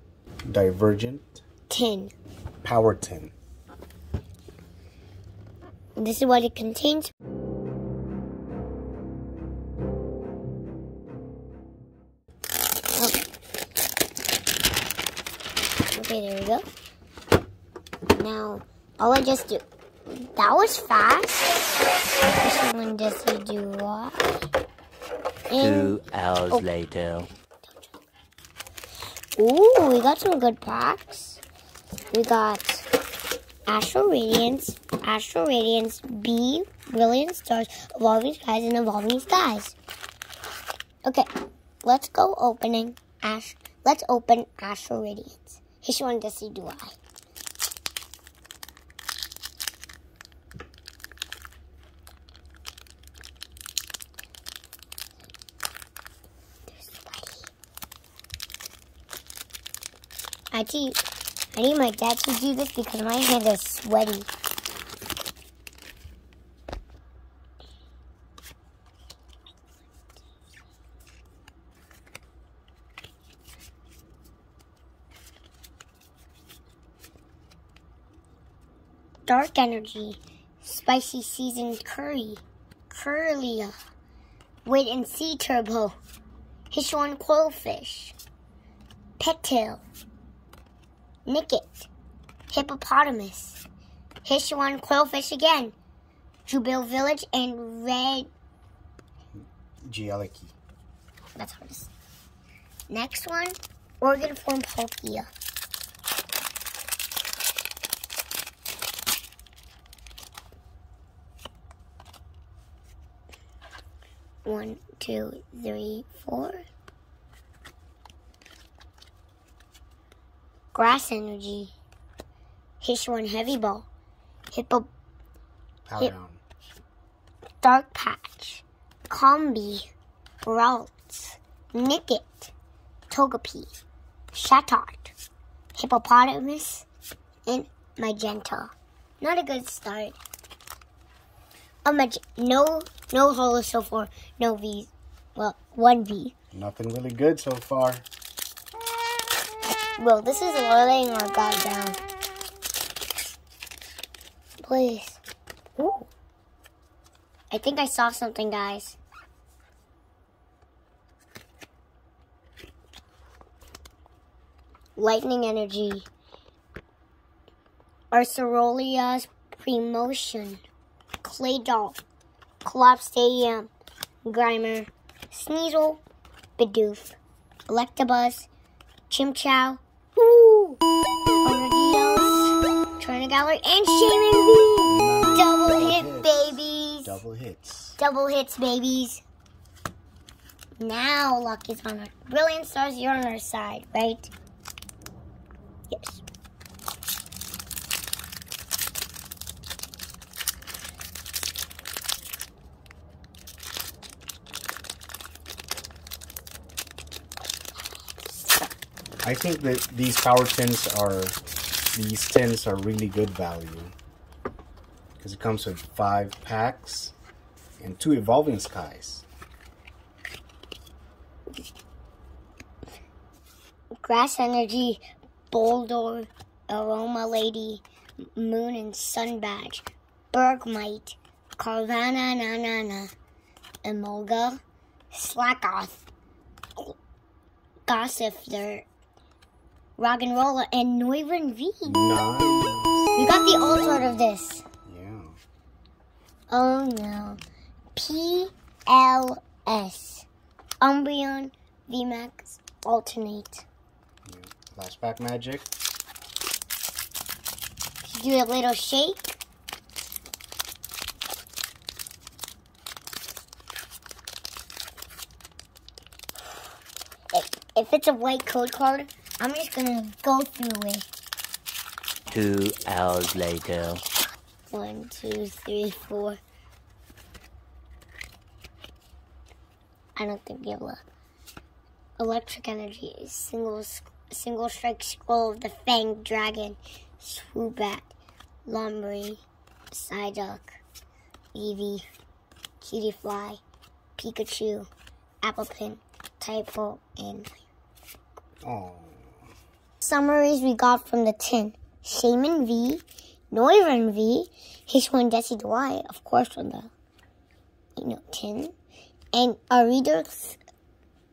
Divergent tin. Power Tin. This is what it contains. Okay. Okay, there we go. Now, all I just do. That was fast. Hisuian Decidueye. Two hours oh. later. Ooh, we got some good packs. We got Astral Radiance, Astral Radiance, B, Brilliant Stars, Evolving Skies, and Evolving Skies. Okay, let's go opening Ash. Let's open Astral Radiance. Hisuian Decidueye. I need, I need my dad to do this because my hands are sweaty. Dark Energy, Spicy Seasoned Curry, Kirlia, Wait and See Turbo, Hisuian Qwilfish, Petil, Nickit, Hippopotamus, Hisuian Qwilfish again, Jubil Village, and Red. Gialiki. That's hard to say. Next one, Organ Form Palkia. One, two, three, four. Grass Energy. Hisuian Heavy Ball. Hippo Power. Down. Dark Patch, Combee, Ralts, Nickit, Togepi, Shatart, Hippopotamus, and Magenta. Not a good start. A mag- no, no holo so far, no V. Well, one V. Nothing really good so far. Well, this is letting our god down. Please. Ooh. I think I saw something, guys. Lightning energy. Arcerolia's Premotion. Claydol. Collapse Stadium. Grimer. Sneasel. Bidoof. Electabuzz. Chimchar. Woo! Armadillos. Trinagaller. And Shaymin V. Double hit, babies. Double hits. Double hits, babies. Now luck is on our brilliant stars. You're on our side, right? Yes. I think that these power tins are, these tins are really good value. Because it comes with five packs and two evolving skies. Grass Energy, Boulder, Aroma Lady, Moon and Sun Badge, Bergmite, Carvana Nanana, Emolga, Slakoth, Gossifleur, Rock and Roller, and Noivern V. Nice. We got the old sort of this. Yeah. Oh no. PLS. Umbreon VMAX Alternate. yeah. Last pack magic. Do a little shake. If, if it's a white code card, I'm just gonna go through it. Two hours later. One, two, three, four. I don't think we have a electric energy. Single single strike scroll of the fanged dragon. Swoobat. Lumbray. Psyduck. Eevee. Cutiefly, Pikachu, Applepin, Typo, and Oh, summaries we got from the tin. Shaymin V, Noivern V, H1 Desi Dwight, of course from the you know tin, and our readers